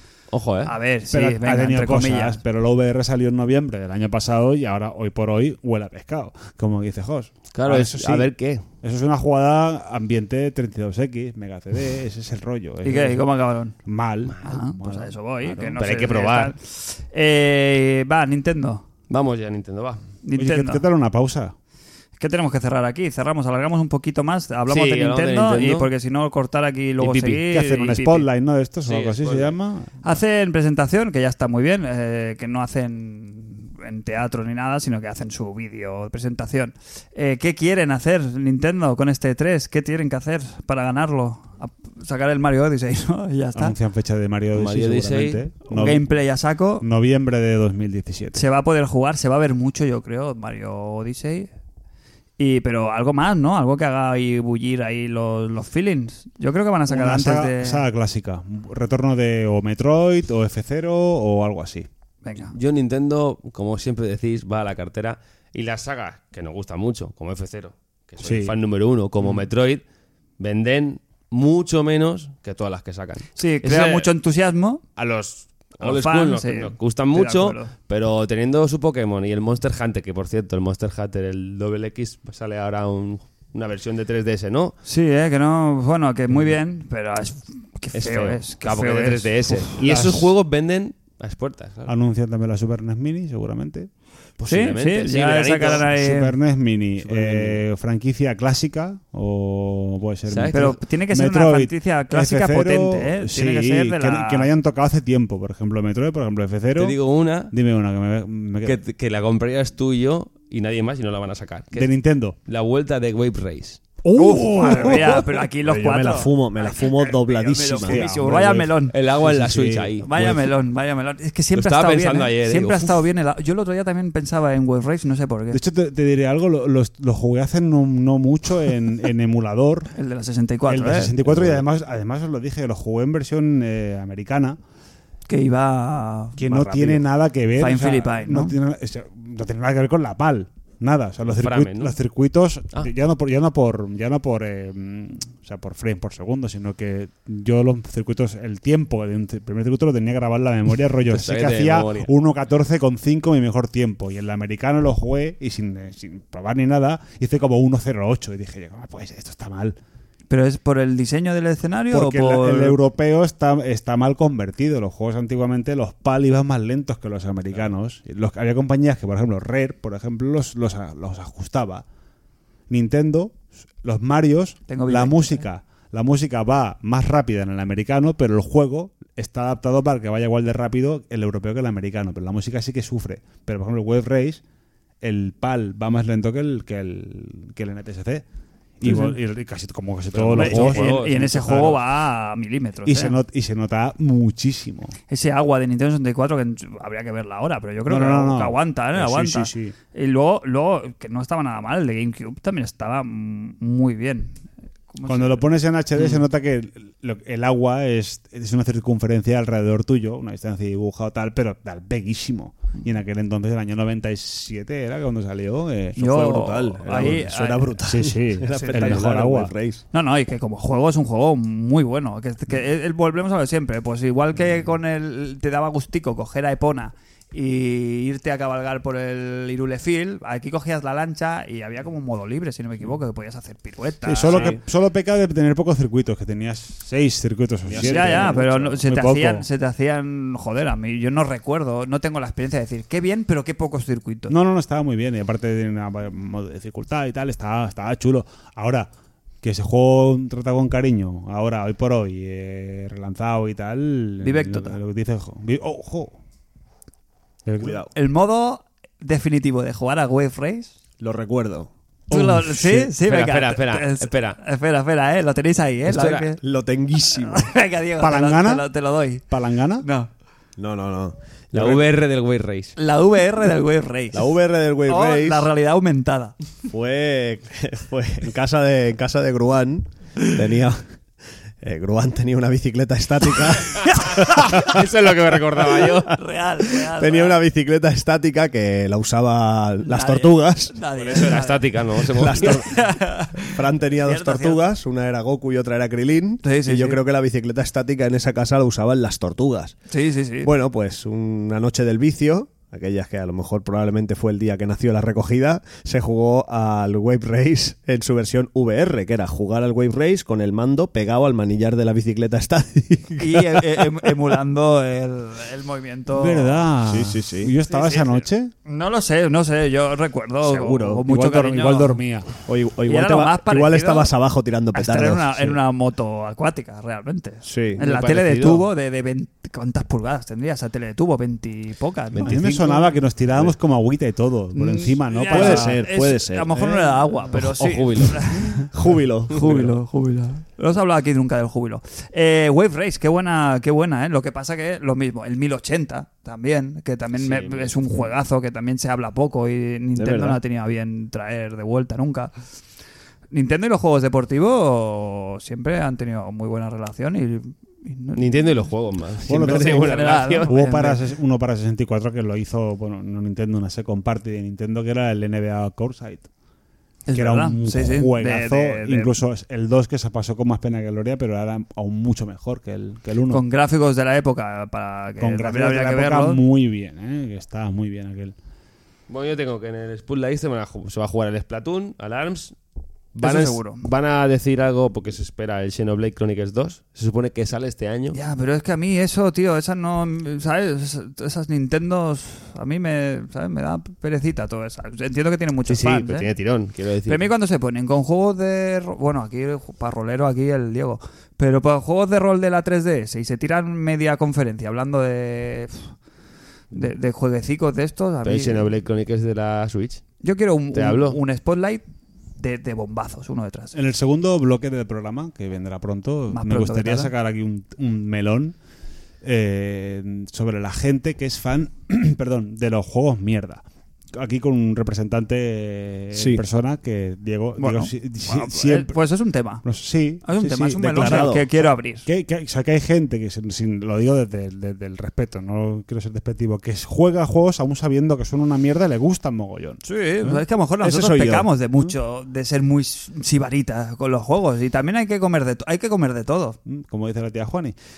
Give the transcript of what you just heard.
Ojo, ¿eh? A ver, sí, pero ha- venga, ha tenido entre cosas, comillas. pero la VR salió en noviembre del año pasado y ahora, hoy por hoy, huele a pescado, como dice Jos. claro, Ah, es- a ver qué. Eso es una jugada ambiente 32X, Mega CD, ese es el rollo. ¿Y eso qué? es- ¿Y cómo acabaron? Mal. Ah, pues Mal. a eso voy. Claro. que no pero hay sé que si probar. están- Eh, va, Nintendo. Vamos ya, Nintendo, va. Oye, ¿qué- Nintendo. ¿Qué tal una pausa? ¿Qué tenemos que cerrar aquí? Cerramos, alargamos un poquito más, hablamos Sí, de, hablamos de Nintendo, y Nintendo. porque si no cortar aquí y luego pipi. seguir. ¿Qué hacen? y ¿Un pipi. spotlight, no? De estos Sí, o algo así se spotlight. llama. Hacen presentación, que ya está muy bien, eh, que no hacen en teatro ni nada, sino que hacen su vídeo de presentación. Eh, ¿Qué quieren hacer Nintendo con este 3? ¿Qué tienen que hacer para ganarlo? A- sacar el Mario Odyssey, ¿no? Y ya está. Anuncian fecha de Mario Odyssey, Mario Odyssey, seguramente. Un No- gameplay a saco. Mm. Noviembre de 2017. Se va a poder jugar, se va a ver mucho, yo creo, Mario Odyssey. Y, pero algo más, ¿no? Algo que haga ahí bullir ahí los, los feelings. Yo creo que van a sacar Una antes saga, de. saga clásica. Retorno de o Metroid o F0 o algo así. Venga. Yo Nintendo, como siempre decís, va a la cartera y las sagas que nos gustan mucho, como F0, que soy Sí. Mm. fan número uno, como Metroid, venden mucho menos que todas las que sacan. Sí, Ese- crea mucho entusiasmo. a los A los old fans, school nos, sí. nos gustan Estoy de mucho, acuerdo. pero teniendo su Pokémon y el Monster Hunter, que por cierto, el Monster Hunter, el Double X, sale ahora un- una versión de 3DS, ¿no? Sí, eh, que no. Bueno, que muy bien, pero es. Qué feo Es es. feo. qué Este, Claro, porque feo de es. 3DS. y las- esos juegos venden las puertas. claro. Anuncian también la Super NES Mini, seguramente. Sí, posiblemente, sí, sí, ya veranitos. sacarán ahí. Super NES Mini, Super E eh, franquicia clásica o puede ser. ¿Sabes? Pero tiene que ser una franquicia clásica F0, potente, ¿eh? Tiene sí, que ser de que, no- la- que no hayan tocado hace tiempo. Por ejemplo, Metroid, por ejemplo, F0. Te digo una Dime una que me, me que, que la comprarías tú y yo y nadie más y no la van a sacar. que De Nintendo. ¡Oh! la vuelta de Wave Race. Uf, madre mía, pero aquí los Yo cuatro. me la fumo, me la fumo Yo me lo dobladísima. fumé. fumísimo. Vaya melón. El agua en la sí, Switch sí. ahí. Vaya melón, vaya melón. Es que siempre Lo Eh, estaba ha estado bien. pensando ¿eh? ayer, siempre digo, ha estado bien. el a- Yo el otro día también pensaba en Wave Race, no sé por qué. De hecho, te, te diré algo. Lo, los- lo jugué hace no, no mucho en, en emulador. el de la 64, el de ¿eh? 64 y además, además os lo dije, lo jugué en versión eh, americana. Que iba. que más no rápido. tiene nada que ver. Fine o sea, Philippine, ¿no? tiene, o sea, no tiene nada que ver con la PAL. Nada. O sea, los, Framen, circuit- ¿no? los circuitos, eh, Ah. ya no por, ya no por, ya no por eh, mm, o sea, por frame, por segundo, sino que yo los circuitos, el tiempo de un ci- primer circuito lo tenía grabado en la memoria, rollo. Pues sé que sabes de hacía memoria. 1.14,5 mi mejor tiempo. Y en la americana lo jugué y sin, eh, sin probar ni nada, hice como 1.08. Y dije, "Ah, pues esto está mal. ¿Pero es por el diseño del escenario Porque o la- por.? el europeo está, está mal convertido. Los juegos antiguamente, los PAL iban más lentos que los americanos. Los, había compañías que, por ejemplo, Rare, por ejemplo, los, los, a- los ajustaba. Nintendo, los Marios, Tengo eh. la biblioteca, música. La música va más rápida en el americano, pero el juego está adaptado para que vaya igual de rápido el europeo que el americano. Pero la música sí que sufre. Pero, por ejemplo, el Wave Race, el PAL va más lento que el, que el, que el NTSC. Y, vol- y- y casi como casi todos los Hombre, juegos. y, y en- juegos, y en ese claro. juego va a milímetros. Y ¿eh? se, not- y se nota muchísimo. Ese agua de Nintendo 64 que en- habría que verla ahora, pero yo creo No, que, no, no, no. que aguanta, ¿eh? Sí, aguanta. sí, sí. Y luego, luego, que no estaba nada mal, el de GameCube también estaba mm, muy bien. ¿Cómo Cuando se- lo pones en HD se nota que el, lo- el agua es, es una circunferencia alrededor tuyo, una distancia dibujada o tal, pero tal, peguísimo. Y en aquel entonces, el año 97 era cuando salió. eh, Yo- fue brutal. Era, ahí- eso era ahí- brutal. Sí, sí. Era Sí. espectacular, El mejor agua. Wave Race. No, no, y que como juego es un juego muy bueno. Que, Mm. que, eh, volvemos a lo de siempre. Pues igual que con el. Te daba gustico coger a Epona y irte a cabalgar por el Irulefield, aquí cogías la lancha y había como un modo libre, si no me equivoco, que podías hacer piruetas. Sí, solo, Sí. que, solo pecaba de tener pocos circuitos, que tenías seis circuitos o siete. eh, ya, ya, pero no- se, Muy te poco. hacían, se te hacían. Joder, a mí yo no recuerdo, no tengo la experiencia de decir qué bien, pero qué pocos circuitos. No, no, no, estaba muy bien. Y aparte de una modo de dificultad y tal, estaba, estaba chulo. Ahora, que ese juego trata con cariño, ahora, hoy por hoy, eh, relanzado y tal. Vivecto, Lo, tal. lo que dice. jo- vi- ¡Ojo! Cuidado. El modo definitivo de jugar a Wave Race. Lo recuerdo. Tú Oh, lo- shit. sí, sí, Espera, venga. espera, espera, te- te- espera. Espera, espera, eh. Lo tenéis ahí, eh. Esto la era- vez que- Lo tenguísimo. Venga, Diego, te lo- ¿Palangana? Te lo, te lo doy. ¿Palangana? No. No, no, no. La VR del Way Race. La VR del Wave Race. La VR del Wave O Race Oh, la realidad aumentada. fue, fue en casa de en casa de Gruán. Tenía eh, Gruán tenía una bicicleta estática. Eso es lo que me recordaba yo. Real, real. tenía real. una bicicleta estática que la usaba las Nadie- tortugas. nadie- Por eso era nadie. estática, ¿no? Se Las movía. tor- Fran tenía dos Cierto, tortugas, una era Goku y otra era Krilin. Sí, sí, y yo sí. creo que la bicicleta estática en esa casa la usaban las tortugas. Sí, sí, sí. Bueno, pues una noche del vicio, aquellas que a lo mejor probablemente fue el día que nació la recogida, se jugó al Wave Race en su versión VR, que era jugar al Wave Race con el mando pegado al manillar de la bicicleta estática. Y eh, eh, em- emulando el, el movimiento. ¿Verdad? Sí, sí, sí. Yo Sí, estaba sí, esa sí. noche. No lo sé, no sé. Yo recuerdo. Seguro. Con mucho igual, dor- cariño igual dormía. O, i- o Y igual, era te lo va- más parecido igual estabas abajo tirando a estar petardos. en una, Sí. en una moto acuática, realmente. Sí, En la muy tele de parecido. tubo, de, de 20 ¿cuántas pulgadas tendría esa tele de tubo? 20 y pocas. ¿no? A mí me sonaba que nos tirábamos como agüita y todo, por encima, ¿no? Mm, Ya, pues, Para- Puede ser, puede ser. ¿eh? A lo mejor no era agua, pero sí. O júbilo. Júbilo. Júbilo, júbilo. No os he hablado aquí nunca del júbilo. Eh, Wave Race, qué buena, qué buena, ¿eh? Lo que pasa que lo mismo, el 1080 también, que también me- es un juegazo que también se habla poco y Nintendo verdad. no ha tenido a bien traer de vuelta nunca. Nintendo y los juegos deportivos siempre han tenido muy buena relación y, y no- Nintendo y los juegos, man. Bueno, Siempre no sé, tengo una en general, relación. Bien, Hubo para, bien. ses- uno para 64 que lo hizo, bueno, no Nintendo, no sé, con parte de Nintendo, que era el NBA Courtside. es que era verdad. un Sí, sí, de- juegazo. de- de- incluso es el 2 que se pasó con más pena que gloria, pero era aún mucho mejor que el, que el 1. con gráficos de la época para que Con también gráficos de habría la que época verlo. muy bien, ¿eh? que estaba muy bien aquel. Bueno, yo tengo que en el Spool Live se, van a ju- se va a jugar el Splatoon, al ARMS. Eso a, seguro. van a decir algo porque se espera el Xenoblade Chronicles 2. Se supone que sale este año. Ya, pero es que a mí eso, tío, esas no, ¿sabes? Esas Nintendos, a mí me, ¿sabes? Me da perecita todo eso. Entiendo que tienen sí, muchos sí, fans, pero ¿eh? tiene tirón, quiero decir. Pero a mí cuando se ponen con juegos de... ro- Bueno, aquí para rolero, aquí el Diego. Pero para juegos de rol de la 3DS y se tiran media conferencia hablando de... De, de jueguecicos de estos, a Pero mí... el Xenoblade Chronicles de la Switch. Yo quiero un, Te un- hablo. un spotlight de, de bombazos, uno detrás. En el segundo bloque del programa, que vendrá pronto, Más pronto me que gustaría tarde. sacar aquí un, un melón eh, sobre la gente que es fan perdón, de los juegos mierda. Aquí con un representante eh, Sí. persona que Diego, Bueno, Diego si- si- bueno, pues, siempre. Pues es un tema. no sé, sí, Es un sí, tema, sí, es un melón declarado. que quiero abrir. Que, que- o sea, que hay gente que, sin, sin- lo digo desde, el- desde el respeto, no quiero ser despectivo, que juega juegos aún sabiendo que son una mierda y le gustan mogollón. Sí, pues es que a lo mejor Ese nosotros soy yo. ¿Mm? pecamos de mucho, de ser muy sibaritas con los juegos. Y también hay que comer de, to- hay que comer de todo. Mm, Como dice la tía Juani.